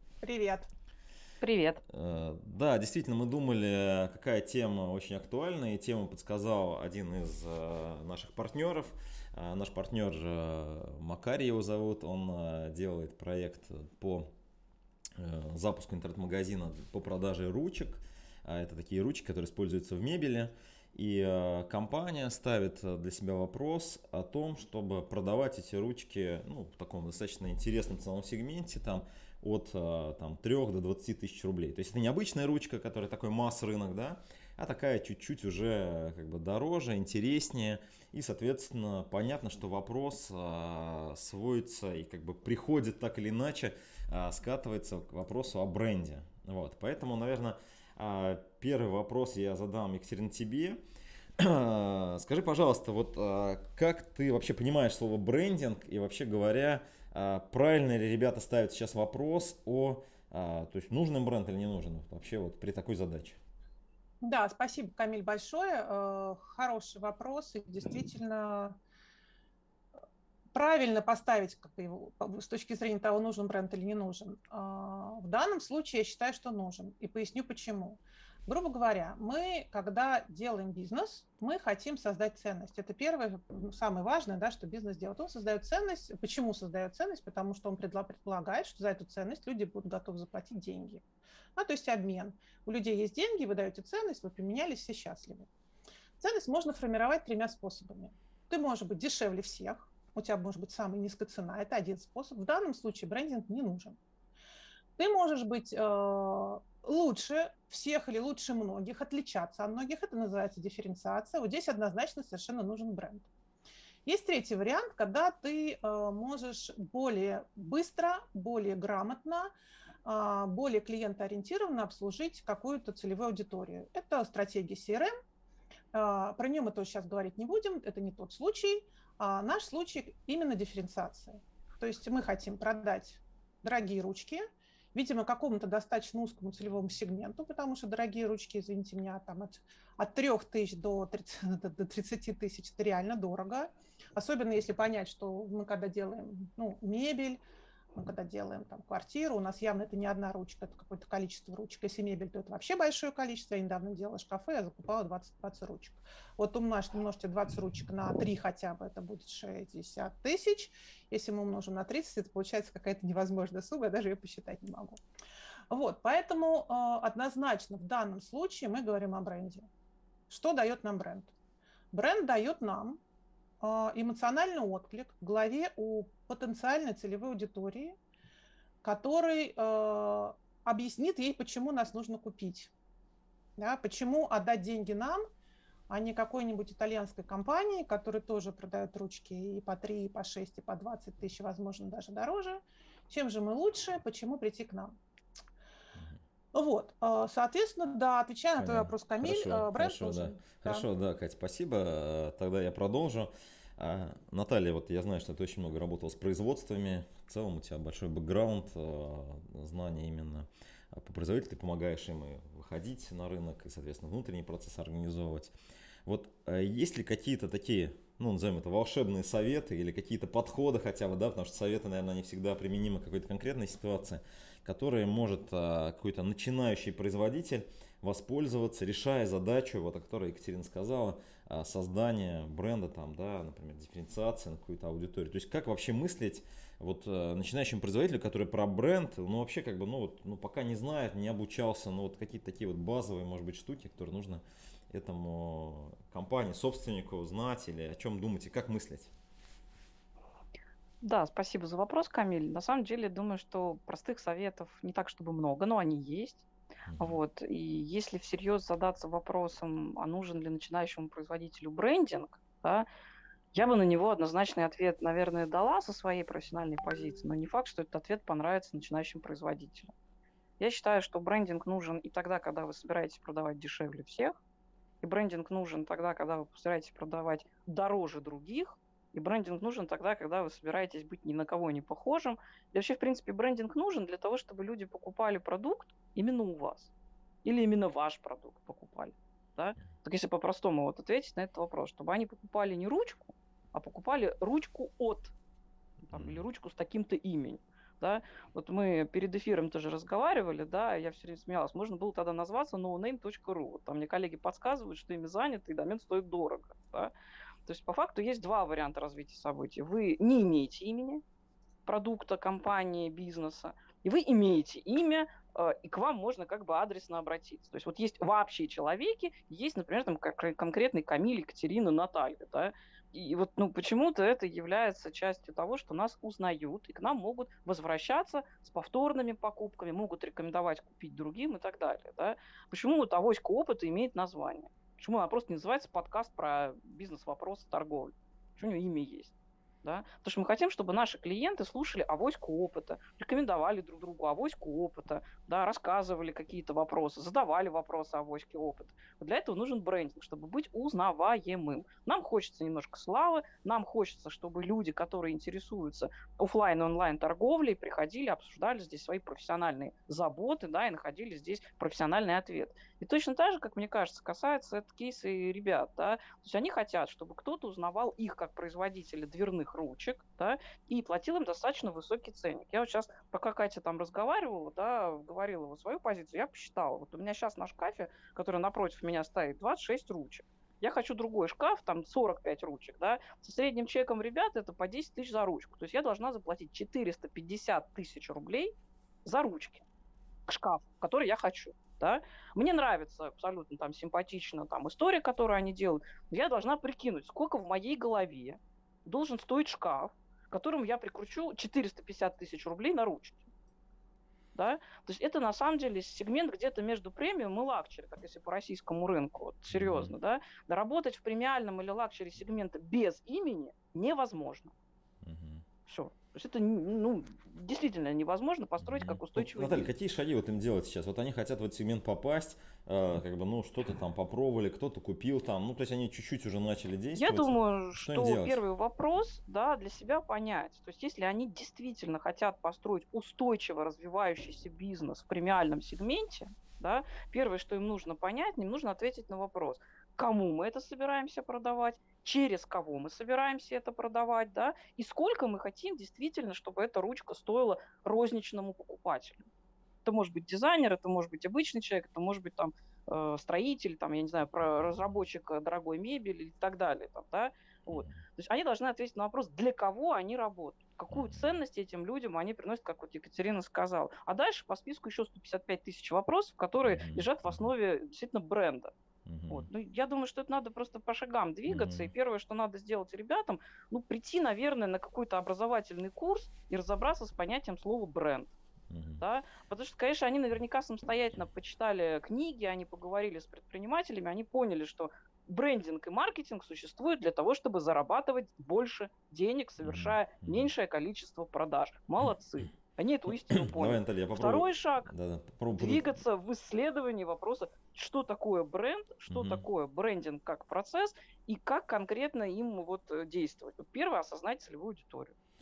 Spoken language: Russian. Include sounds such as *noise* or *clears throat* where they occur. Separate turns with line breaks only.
Привет!
Привет.
Э, да, действительно, мы думали, какая тема очень актуальна, и тему подсказал один из э, наших партнеров. Э, наш партнер Макарий его зовут, он делает проект по запуску интернет-магазина по продаже ручек. Это такие ручки, которые используются в мебели. И компания ставит для себя вопрос о том, чтобы продавать эти ручки ну, в таком достаточно интересном ценовом сегменте, там от э, там, 3 до 20 тысяч рублей. То есть это не обычная ручка, которая такой масс-рынок, да, а такая чуть-чуть уже как бы дороже, интереснее. И, соответственно, понятно, что вопрос а, сводится и как бы приходит так или иначе, а, скатывается к вопросу о бренде. Вот, поэтому, наверное, а, первый вопрос я задам, Екатерина, тебе. *clears throat* Скажи, пожалуйста, вот как ты вообще понимаешь слово брендинг и вообще говоря, правильно ли ребята ставят сейчас вопрос о, то есть нужен бренд или не нужен вообще вот при такой задаче?
Да, спасибо, Камиль, большое. Э, хороший вопрос. И действительно, правильно поставить как его, с точки зрения того, нужен бренд или не нужен. В данном случае я считаю, что нужен. И поясню почему. Грубо говоря, мы, когда делаем бизнес, мы хотим создать ценность. Это первое, ну, самое важное, да, что бизнес делает. Он создает ценность. Почему создает ценность? Потому что он предполагает, что за эту ценность люди будут готовы заплатить деньги. А, то есть обмен. У людей есть деньги, вы даете ценность, вы поменялись, все счастливы. Ценность можно формировать тремя способами. Ты можешь быть дешевле всех, у тебя может быть самая низкая цена, это один способ. В данном случае брендинг не нужен. Ты можешь быть э, лучше всех или лучше многих, отличаться от многих, это называется дифференциация. Вот здесь однозначно совершенно нужен бренд. Есть третий вариант, когда ты э, можешь более быстро, более грамотно, э, более клиентоориентированно обслужить какую-то целевую аудиторию. Это стратегия CRM. Э, про нее мы тоже сейчас говорить не будем, это не тот случай. А наш случай именно дифференциация. То есть мы хотим продать дорогие ручки – видимо, какому-то достаточно узкому целевому сегменту, потому что дорогие ручки, извините меня, там от, от 3 тысяч до 30, *laughs* до 30 тысяч, это реально дорого. Особенно если понять, что мы когда делаем ну, мебель, мы когда делаем там квартиру, у нас явно это не одна ручка, это какое-то количество ручек. Если мебель, то это вообще большое количество. Я недавно делала шкафы, я закупала 20, 20 ручек. Вот умножьте, умножьте 20 ручек на 3 хотя бы, это будет 60 тысяч. Если мы умножим на 30, это получается какая-то невозможная сумма, я даже ее посчитать не могу. Вот, поэтому э, однозначно в данном случае мы говорим о бренде. Что дает нам бренд? Бренд дает нам а, эмоциональный отклик в голове у потенциальной целевой аудитории, который э, объяснит ей, почему нас нужно купить. Да, почему отдать деньги нам, а не какой-нибудь итальянской компании, которая тоже продает ручки и по 3, и по 6, и по 20 тысяч, возможно, даже дороже. Чем же мы лучше, почему прийти к нам? Вот, а, соответственно, да, отвечая на твой вопрос, Камиль,
хорошо, бренд хорошо, нужен. Да. Да. Хорошо, да, Катя, спасибо. Тогда я продолжу. А, Наталья, вот я знаю, что ты очень много работала с производствами. В целом у тебя большой бэкграунд, а, знания именно по производителю. Ты помогаешь им и выходить на рынок, и, соответственно, внутренний процесс организовывать. Вот есть ли какие-то такие ну, назовем это, волшебные советы или какие-то подходы хотя бы, да, потому что советы, наверное, не всегда применимы к какой-то конкретной ситуации, которые может а, какой-то начинающий производитель воспользоваться, решая задачу, вот о которой Екатерина сказала, а, создание бренда, там, да, например, дифференциации на какую-то аудиторию. То есть как вообще мыслить вот а, начинающему производителю, который про бренд, ну, вообще как бы, ну, вот, ну, пока не знает, не обучался, ну, вот какие-то такие вот базовые, может быть, штуки, которые нужно этому компании, собственнику знать или о чем думать и как мыслить?
Да, спасибо за вопрос, Камиль. На самом деле, думаю, что простых советов не так, чтобы много, но они есть. Вот. И если всерьез задаться вопросом, а нужен ли начинающему производителю брендинг, да, я бы на него однозначный ответ, наверное, дала со своей профессиональной позиции, но не факт, что этот ответ понравится начинающим производителям. Я считаю, что брендинг нужен и тогда, когда вы собираетесь продавать дешевле всех, и брендинг нужен тогда, когда вы постараетесь продавать дороже других, И брендинг нужен тогда, когда вы собираетесь быть ни на кого не похожим. И вообще, в принципе, брендинг нужен для того, чтобы люди покупали продукт именно у вас. Или именно ваш продукт покупали. Да? Так если по-простому вот ответить на этот вопрос, чтобы они покупали не ручку, а покупали ручку от, там, или ручку с таким-то именем. Да? Вот мы перед эфиром тоже разговаривали, да, я все время смеялась. Можно было тогда назваться noname.ru. Вот там мне коллеги подсказывают, что ими занято, и домен стоит дорого. Да? То есть по факту есть два варианта развития событий. Вы не имеете имени продукта, компании, бизнеса, и вы имеете имя, э, и к вам можно как бы адресно обратиться. То есть вот есть вообще человеки, есть, например, там конкретный Камиль, Екатерина, Наталья, да, и вот ну, почему-то это является частью того, что нас узнают, и к нам могут возвращаться с повторными покупками, могут рекомендовать купить другим и так далее. Да? Почему вот авоська опыта имеет название? Почему она просто не называется подкаст про бизнес-вопросы торговли? Почему у нее имя есть? Да, потому что мы хотим, чтобы наши клиенты слушали авоську опыта, рекомендовали друг другу авоську опыта, да, рассказывали какие-то вопросы, задавали вопросы авоське опыта. Вот для этого нужен брендинг, чтобы быть узнаваемым. Нам хочется немножко славы, нам хочется, чтобы люди, которые интересуются офлайн и онлайн торговлей, приходили, обсуждали здесь свои профессиональные заботы, да, и находили здесь профессиональный ответ. И точно так же, как мне кажется, касается это кейса и ребят, да, то есть они хотят, чтобы кто-то узнавал их как производителя дверных ручек, да, и платил им достаточно высокий ценник. Я вот сейчас, пока Катя там разговаривала, да, говорила вот свою позицию, я посчитала. Вот у меня сейчас на шкафе, который напротив меня стоит, 26 ручек. Я хочу другой шкаф, там 45 ручек, да, со средним чеком ребят это по 10 тысяч за ручку. То есть я должна заплатить 450 тысяч рублей за ручки к шкафу, который я хочу. Да? Мне нравится абсолютно там симпатично там история, которую они делают. Я должна прикинуть, сколько в моей голове должен стоить шкаф, которому я прикручу 450 тысяч рублей на ручки. Да? То есть это на самом деле сегмент где-то между премиум и лакчери, так если по российскому рынку, вот, серьезно, mm-hmm. да, доработать в премиальном или лакчери сегменте без имени невозможно. Mm-hmm. Все. То есть это ну, действительно невозможно построить как устойчивый
вот, Наталья, какие шаги вот им делать сейчас? Вот они хотят в этот сегмент попасть, э, как бы, ну, что-то там попробовали, кто-то купил там, ну, то есть они чуть-чуть уже начали действовать.
Я думаю, что, что первый вопрос, да, для себя понять. То есть если они действительно хотят построить устойчиво развивающийся бизнес в премиальном сегменте, да, первое, что им нужно понять, им нужно ответить на вопрос, кому мы это собираемся продавать, через кого мы собираемся это продавать, да, и сколько мы хотим действительно, чтобы эта ручка стоила розничному покупателю. Это может быть дизайнер, это может быть обычный человек, это может быть там э, строитель, там, я не знаю, про разработчик дорогой мебели и так далее, там, да, вот. То есть они должны ответить на вопрос, для кого они работают, какую ценность этим людям они приносят, как вот Екатерина сказала. А дальше по списку еще 155 тысяч вопросов, которые лежат в основе действительно бренда. Угу. Вот. Ну, я думаю, что это надо просто по шагам двигаться. Угу. И первое, что надо сделать ребятам, ну, прийти, наверное, на какой-то образовательный курс и разобраться с понятием слова бренд. Uh-huh. Да? Потому что, конечно, они наверняка самостоятельно почитали книги, они поговорили с предпринимателями, они поняли, что брендинг и маркетинг существуют для того, чтобы зарабатывать больше денег, совершая uh-huh. меньшее количество продаж. Молодцы. *clears throat* Они эту истину поняли. Давай, Наталья, я попробую. Второй шаг да, да, попробую. двигаться в исследовании вопроса, что такое бренд, что угу. такое брендинг как процесс и как конкретно им вот э, действовать. Вот первое осознать целевую аудиторию.